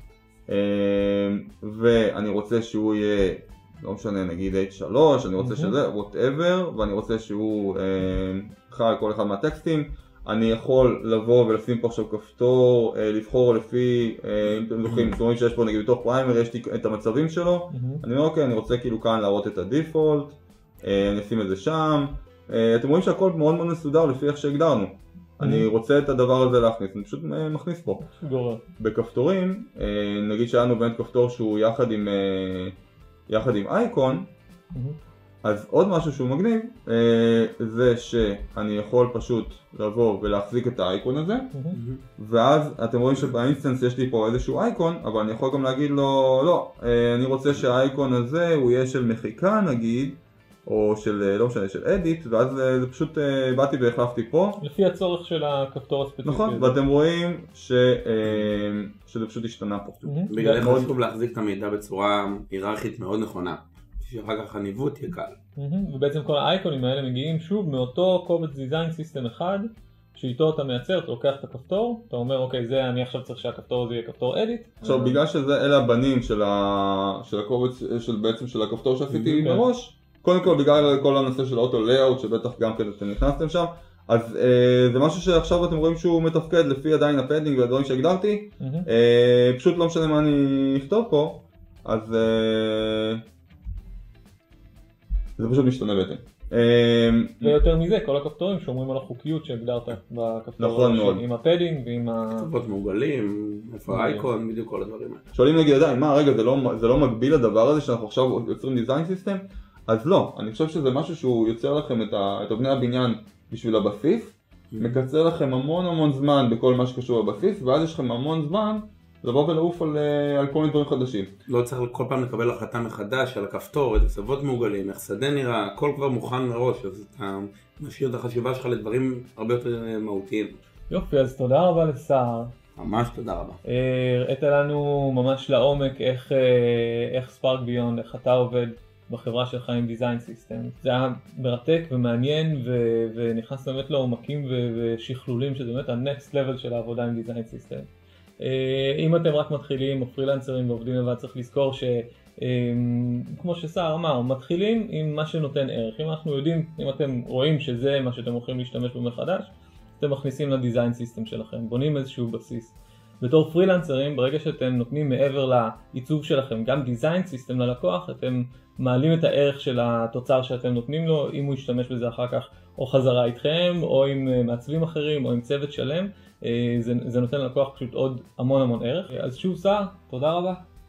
ואני רוצה שהוא יהיה, לא משנה, נגיד H3, אני רוצה. שזה, whatever, ואני רוצה שהוא אמ, חי כל אחד מהטקסטים. אני יכול לבוא ולשים פה עכשיו כפתור, אה, לבחור לפי, אה, אם אתם זוכרים, אתם רואים שיש פה נגיד בתוך פריימר, יש לי את המצבים שלו, אני אומר אוקיי, אני רוצה כאילו כאן להראות את הדיפולט, אה, אני אשים את זה שם, אה, אתם רואים שהכל מאוד מאוד מסודר לפי איך שהגדרנו. אני רוצה את הדבר הזה להכניס, אני פשוט אה, מכניס פה. בכפתורים, אה, נגיד שהיה לנו באמת כפתור שהוא יחד עם, אה, יחד עם אייקון, אז עוד משהו שהוא מגניב, אה, זה שאני יכול פשוט לבוא ולהחזיק את האייקון הזה, ואז אתם רואים שבאינסטנס יש לי פה איזשהו אייקון, אבל אני יכול גם להגיד לו, לא, אה, אני רוצה שהאייקון הזה הוא יהיה של מחיקה נגיד, או של, אה, לא משנה, של אדיט, ואז אה, זה פשוט אה, באתי והחלפתי פה, לפי הצורך של הכפתור הספציפי. נכון, הזה. ואתם רואים ש, שזה פשוט השתנה פה. בגלל זה מאוד- חשוב להחזיק את המידע בצורה היררכית מאוד נכונה. שאחר כך הניווט יהיה קל. ובעצם כל האייקונים האלה מגיעים שוב מאותו קובץ דיזיין סיסטם אחד שאיתו אתה מייצר, אתה לוקח את הכפתור, אתה אומר אוקיי זה אני עכשיו צריך שהכפתור הזה יהיה כפתור אדיט. עכשיו בגלל שזה אלה הבנים של, ה... של הקובץ, של בעצם של הכפתור שעשיתי כן. מראש, קודם כל בגלל כל הנושא של האוטו לייאאוט שבטח גם כן אתם נכנסתם שם, אז אה, זה משהו שעכשיו אתם רואים שהוא מתפקד לפי עדיין הפדינג והדברים שהגדרתי, מהמם. אה, פשוט לא משנה מה אני אכתוב פה, אז אה, זה פשוט משתנה בהתאם. אה, ויותר מזה כל הכפתורים שומרים על החוקיות שהגדרת בכפתור נכון מאוד. עם הפדינג ועם ה... כתובות מעוגלים, איפה. האייקון, בדיוק כל הדברים האלה. שואלים נגיד עדיין, מה רגע זה לא, זה לא מקביל לדבר הזה שאנחנו עכשיו יוצרים דיזיין סיסטם? אז לא, אני חושב שזה משהו שהוא יוצר לכם את, ה, את אבני הבניין בשביל הבסיס, מקצר לכם המון המון זמן בכל מה שקשור לבסיס, ואז יש לכם המון זמן לבוא ולעוף על, אה, על כל מיני דברים חדשים. לא צריך כל פעם לקבל החלטה מחדש על הכפתור, איזה צוות מעוגלים, איך שדה נראה, הכל כבר מוכן מראש, אז אתה משאיר את החשיבה שלך לדברים הרבה יותר אה, מהותיים. יופי אז תודה רבה לסער. ממש תודה רבה. אה, הראית לנו ממש לעומק איך, איך ספארק ביונד, איך אתה עובד בחברה שלך עם דיזיין סיסטם. זה היה מרתק ומעניין ו- ונכנס באמת לעומקים ו- ושכלולים שזה באמת ה-next level של העבודה עם דיזיין סיסטם. אם אתם רק מתחילים או פרילנסרים ועובדים לבד צריך לזכור ש... אה, כמו שסער אמר, מתחילים עם מה שנותן ערך. אם אנחנו יודעים, אם אתם רואים שזה מה שאתם הולכים להשתמש בו מחדש, אתם מכניסים לדיזיין סיסטם שלכם, בונים איזשהו בסיס. בתור פרילנסרים, ברגע שאתם נותנים מעבר לעיצוב שלכם גם דיזיין סיסטם ללקוח, אתם מעלים את הערך של התוצר שאתם נותנים לו, אם הוא ישתמש בזה אחר כך או חזרה איתכם, או עם אה, מעצבים אחרים, או עם צוות שלם, אה, זה, זה נותן ללקוח פשוט עוד המון המון ערך. אז שוב סער, תודה רבה.